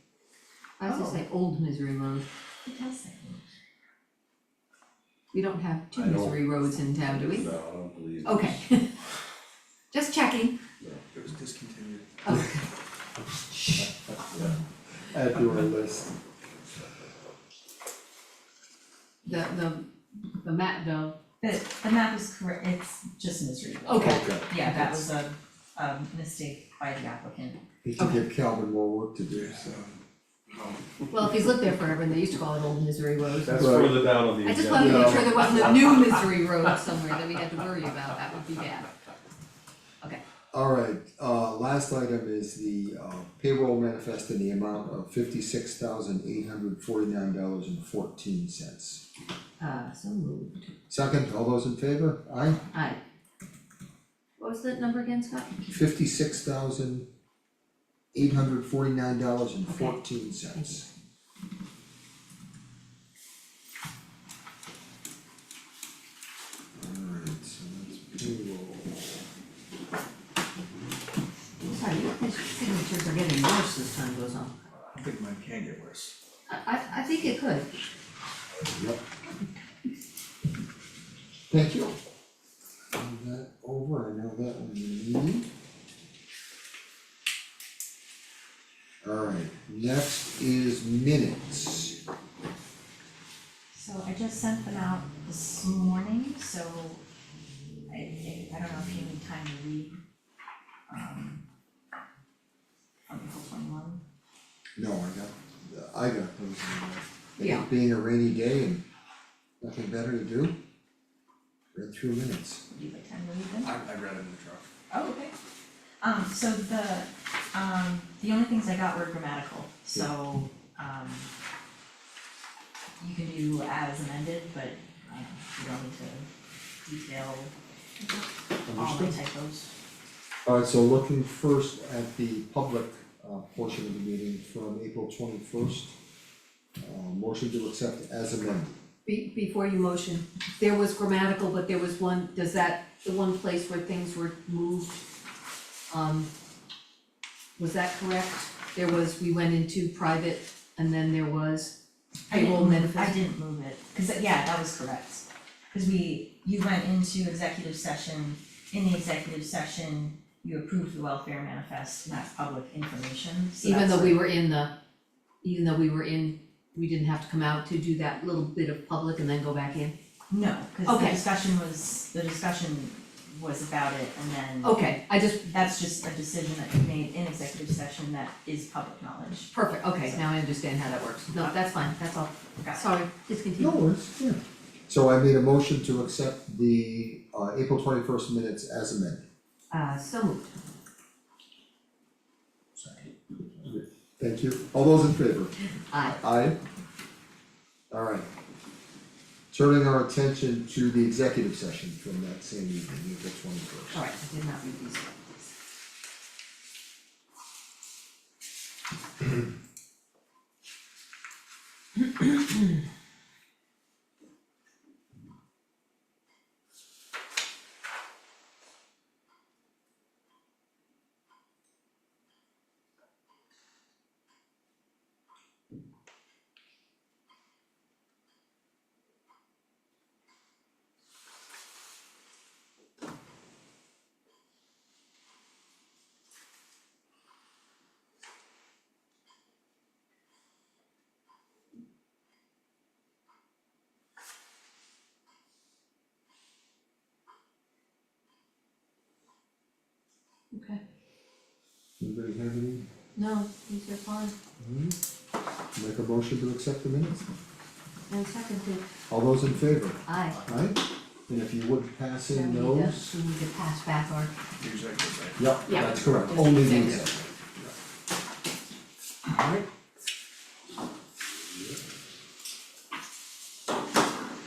I was Oh. gonna say Old Misery Road. It does say. We don't have two I don't- misery roads in town, do we? No, I don't believe. Okay. Just checking. No, it was discontinued. Oh, yeah. add to our list. the, the, the map, the, The, the map is correct, it's just misreadable. okay, Yeah, that was a, um, mistake by the applicant. He can give Calvin more work to do, There's, so. um, um, well, if he's lived there forever, and they used to call it Old Misery Road. That's Right. further down on the I just agenda. wanted to make sure there wasn't a new misery road somewhere that we had to worry about, that would be bad. Alright, uh, last item is the uh, payroll manifest in the amount of fifty-six thousand eight hundred forty-nine dollars and fourteen cents. Uh, so moved. Second, all those in favor? Aye, Aye. What was that number again, Scott? fifty-six thousand eight hundred forty-nine dollars and fourteen cents. Alright, so that's payroll. I'm Sorry, your signatures are getting worse as time goes on. I think mine can get worse. I, I, I think it could. Yep. Thank you. Move that over, I know that one you need. Alright, next is minutes. So I just sent them out this morning, so I, I, I don't know if you need time to read. Um. Article twenty-one. No, I got, I got those in there. It Yeah. Being a rainy day and nothing better to do. Read through minutes. Would you like time to read them? I, I read it in the truck. Oh, okay. Um, so the, um, the only things I got were grammatical, so, um, you can do as amended, but, um, you don't need to detail all the Understood. typos. Alright, so looking first at the public uh portion of the meeting from April twenty first. Uh motion to accept as amended. Be, before you motion, there was grammatical, but there was one, does that, the one place where things were moved? Um, was that correct? There was, we went into private and then there was I didn't payroll move- I manifest. didn't move it, cause that- yeah, that was correct. Cause we, you went into executive session, in the executive session, you approved the welfare manifest, and that's public information, so Even that's though what- we were in the, even though we were in, we didn't have to come out to do that little bit of public and then go back in? No, cause the Okay. discussion was, the discussion was about it and then Okay, I just, that's just a decision that you made in executive session that is public knowledge. perfect, okay, now I understand how that works. No, that's fine, that's all. Got it. Sorry, discontinue. No worries, yeah. So I made a motion to accept the uh April twenty first minutes as amended. Uh, so moved. Thank you. All those in favor? Aye. Aye. Alright. Turning our attention to the executive session from that same evening, April twenty first. Alright, I did not read these. Okay, Anybody have any? no, these are fine, Make a motion to accept the minutes. and seconded, All those in favor? aye. Right, and if you would pass So we in need to- those. We need to pass back our, Usually I could say. Yep, Yeah. that's correct, only the Yeah. executive. Alright.